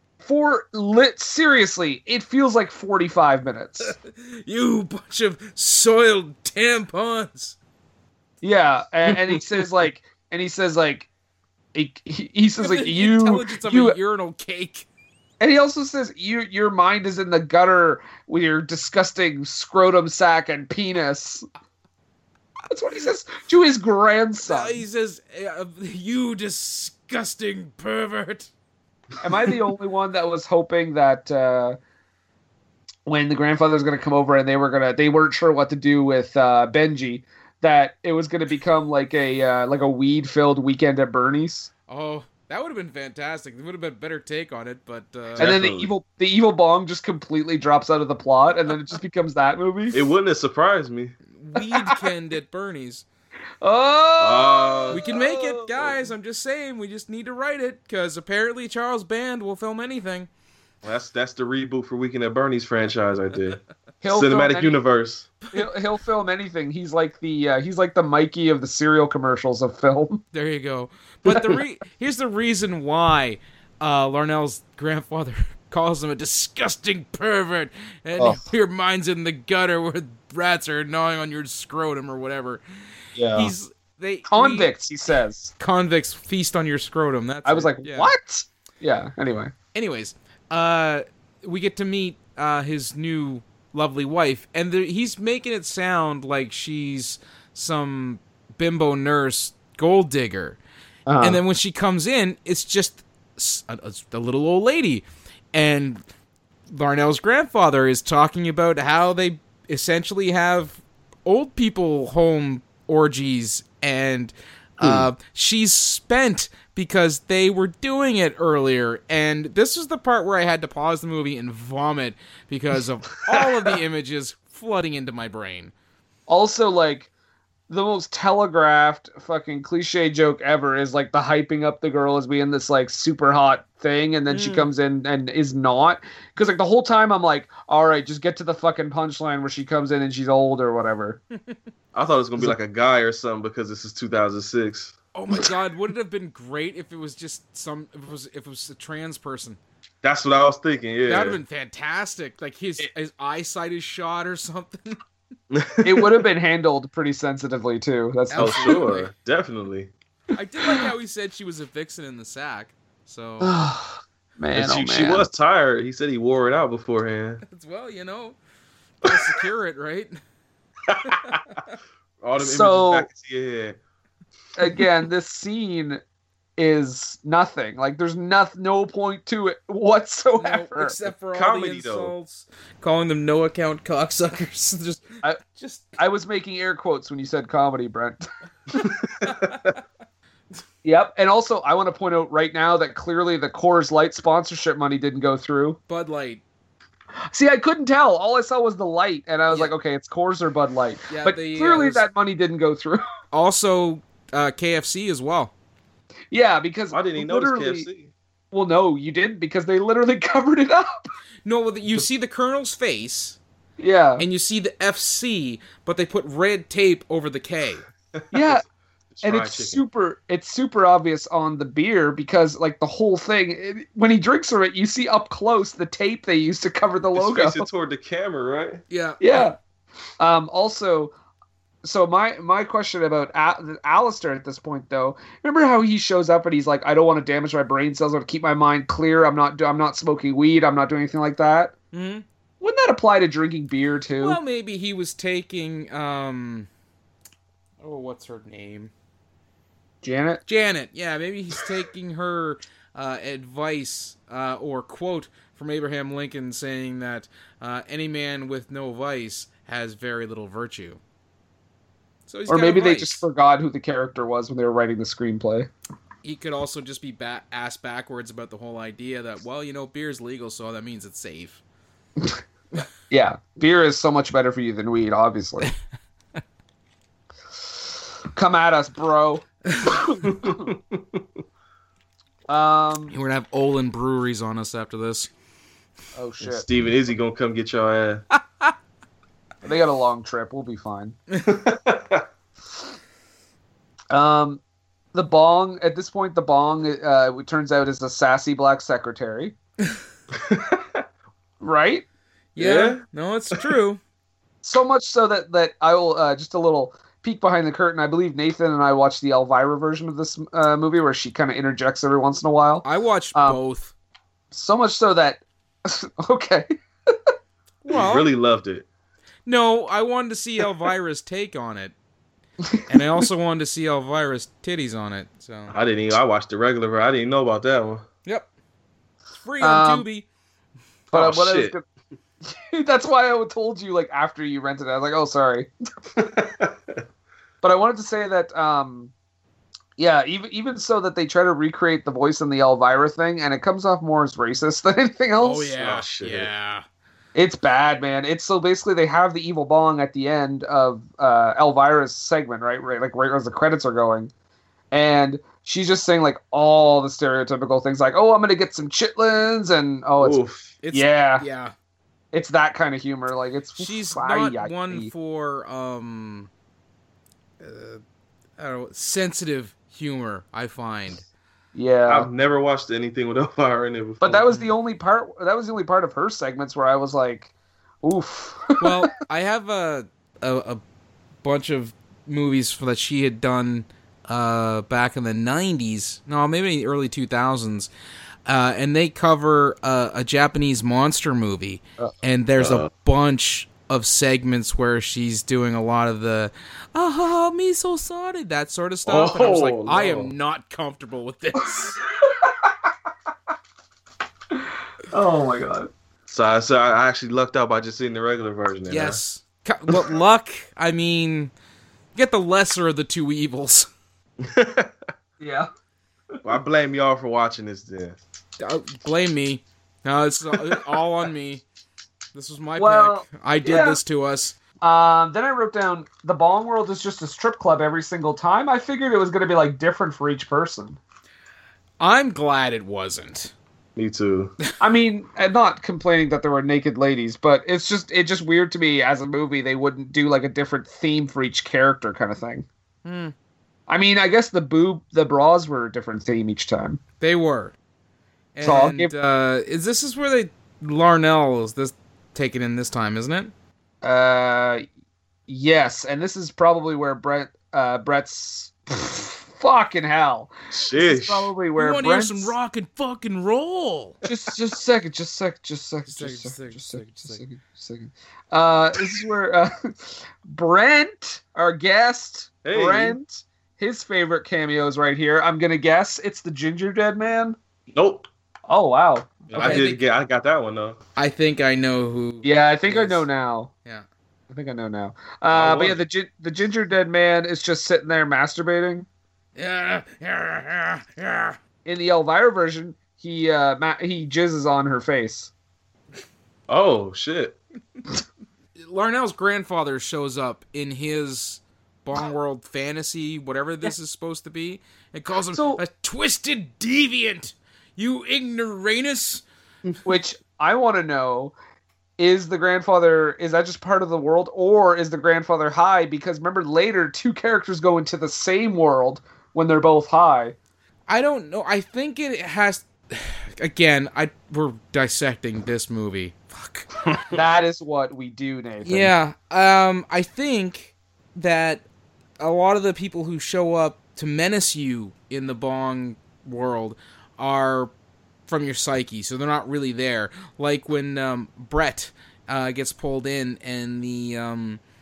for lit seriously it feels like 45 minutes You bunch of soiled tampons. yeah and, and he says like and he says like he, he he says like The you, intelligence of you a urinal cake. and he also says you your mind is in the gutter with your disgusting scrotum sack and penis that's what he says to his Uh, grandson he says, uh, "You disgusting pervert." am i the only one that was hoping that uh when the grandfather's going to come over and they were going to they weren't sure what to do with uh benji that it was going to become like a uh, like a weed filled weekend at bernie's Oh, that would have been fantastic. There would have been a better take on it, but uh, and then the Definitely. evil the evil bong just completely drops out of the plot and then it just becomes that movie It wouldn't have surprised me. Weedkend at Bernie's. Uh, oh We can make it, guys. I'm just saying, we just need to write it because apparently Charles Band will film anything. That's that's the reboot for Weekend at Bernie's franchise right there. he'll Cinematic film any- Universe. he'll, he'll film anything he's like the uh, he's like the mikey of the serial commercials of film There you go. But the re- here's the reason why uh, Larnell's grandfather calls him a disgusting pervert, and Oh. your mind's in the gutter where rats are gnawing on your scrotum or whatever. Yeah. He's they he- convicts he says convicts feast on your scrotum. That's i was it, like yeah. what yeah anyway Anyways, uh, we get to meet uh, his new lovely wife, and the, he's making it sound like she's some bimbo nurse gold digger. Uh-huh. And then when she comes in, it's just s- a, a- a little old lady, and Larnell's grandfather is talking about how they essentially have old people home orgies and uh, she's spent because they were doing it earlier and this was the part where i had to pause the movie and vomit because of all of the images flooding into my brain Also, like the most telegraphed fucking cliche joke ever is like the hyping up the girl as being this like super hot thing, and then she comes in and is not. Because like the whole time I'm like, all right, just get to the fucking punchline where she comes in and she's old or whatever. I thought it was gonna be like a guy or something because this is 2006. Oh my god, would it have been great if it was just some if it was if it was a trans person? That's what I was thinking. Yeah, That would have been fantastic. Like his his eyesight is shot or something. it would have been handled pretty sensitively too. That's oh the Absolutely. sure, definitely. I did like how he said she was a vixen in the sack. So man. And oh, she, she man. was tired. He said he wore it out beforehand. it's well, you know, gotta secure it, right? All them So- images back into your head. again, this scene is nothing. Like there's no, no point to it No, whatsoever. except for all the Comedy, though. insults, calling them no account cocksuckers. just, I- just I was making air quotes when you said comedy, Brent. yep. And also I want to point out right now that clearly the Coors Light sponsorship money didn't go through. Bud Light. See, I couldn't tell. All I saw was the light and I was Yeah. like, okay, it's Coors or Bud Light. Yeah, but the, uh, clearly there's- that money didn't go through. Also, uh, KFC as well. yeah, because I didn't even notice literally, KFC. Well, no, you didn't because they literally covered it up. No, well, you see the colonel's face Yeah. and you see the FC, but they put red tape over the K. yeah. and Fried it's chicken. super it's super obvious on the beer because like the whole thing it- when he drinks from it you see up close the tape they used to cover the Just logo face it toward the camera, right? Yeah. yeah um also so my my question about A- Alistair at this point though remember how he shows up and he's like I don't want to damage my brain cells I want to keep my mind clear I'm not do- I'm not smoking weed I'm not doing anything like that Mhm. wouldn't that apply to drinking beer too Well, maybe he was taking um. Oh, what's her name? Janet Janet. Yeah, maybe he's taking her uh, advice uh, or quote from Abraham Lincoln saying that uh, any man with no vice has very little virtue. So he's or got a maybe they vice. just forgot who the character was when they were writing the screenplay he could also just be ba- asked backwards about the whole idea that well, you know, beer's legal, so that means it's safe. Yeah, beer is so much better for you than weed, obviously. Come at us, bro. um. We're gonna have Olin breweries on us after this. Oh And shit, Steve and Izzy gonna come get your ass. they got a long trip. We'll be fine. um, the bong. At this point, the bong. Uh, it turns out is a sassy black secretary. right. Yeah, Yeah? no, it's true. So much so that that I will uh, just a little peek behind the curtain. I believe Nathan and I watched the Elvira version of this uh, movie where she kind of interjects every once in a while. I watched Um, both. So much so that okay, Well, really loved it. No, I wanted to see Elvira's take on it. And I also wanted to see Elvira's titties on it. So I didn't even. I watched the regular. version. I didn't know about that one. Yep. It's free on Um, Tubi. but Oh, uh, what shit. I was gonna... that's why I told you like after you rented it, I was like, oh sorry. but I wanted to say that um, yeah, even even so that they try to recreate the voice in the Elvira thing, and it comes off more as racist than anything else. Oh yeah. Oh, shit. yeah. It's bad, man. It's so basically they have the evil bong at the end of uh, Elvira's segment, right? Right, like right as the credits are going, and she's just saying like all the stereotypical things, like "Oh, I'm gonna get some chitlins," and "Oh, it's, Oof. It's yeah, yeah. it's that kind of humor." Like it's She's Ay, not ay, one ay. for um uh, I don't know, sensitive humor, I find. yeah, I've never watched anything with Elvira in it before. but that was um, the only part. That was the only part of her segments where I was like, "Oof." well, I have a, a a bunch of movies for, that she had done uh, back in the '90s. No, maybe in the early 2000s. Uh, and they cover uh, a Japanese monster movie, and there's a bunch of segments where she's doing a lot of the "ah ha ha, me so sorry" that sort of stuff. and I was like, Oh, I no. am not comfortable with this. oh my god. So, I- so I I actually lucked out by just seeing the regular version. then, yes, Co- what luck? I mean, get the lesser of the two evils. Yeah. huh? Well, I blame y'all for watching this. Then Uh, blame me. No, it's all, all on me. This was my Well, pick. I did yeah. this to us. Um, then I wrote down the Bong World is just a strip club every single time. I figured it was going to be like different for each person. I'm glad it wasn't. Me too. I mean, and not complaining that there were naked ladies, but it's just it's just weird to me as a movie they wouldn't do like a different theme for each character kind of thing. Hmm. I mean, I guess the boob the bras were a different theme each time. They were. And So I'll give- uh, is this is where they Larnell is this taken in this time, isn't it? Uh, yes, and this is probably where Brett uh Brett's fucking hell. This is Sheesh. probably We where want to hear Brett's some rock and fucking roll. just just a second, just a second, just a second, Just just a a second, second, just just a a second, second, just a just a second, just a second. Uh, this is where uh, Brent, our guest, Hey. Brent, his favorite cameo is right here. I'm gonna guess it's the Ginger Dead Man. Nope. Oh wow, I Okay. did get. I got that one though. I think I know who. yeah, I think I Yes. know now. Yeah. I think I know now. Uh, but was- yeah, the gin- the Ginger Dead Man is just sitting there masturbating. Yeah, yeah, yeah. In the Elvira version, he uh, ma- he jizzes on her face. Oh shit. Larnell's grandfather shows up in his Bong World fantasy, whatever this is supposed to be, and calls him So- a twisted deviant. You ignoramus! which I want to know is the grandfather is that just part of the world or is the grandfather high because remember later two characters go into the same world when they're both high I don't know. I think it has. Again, I we're dissecting this movie. Fuck. that is what we do nathan Yeah. Um, I think that a lot of the people who show up to menace you in the bong world are from your psyche, so they're not really there. Like when um, Brett uh, gets pulled in and the um,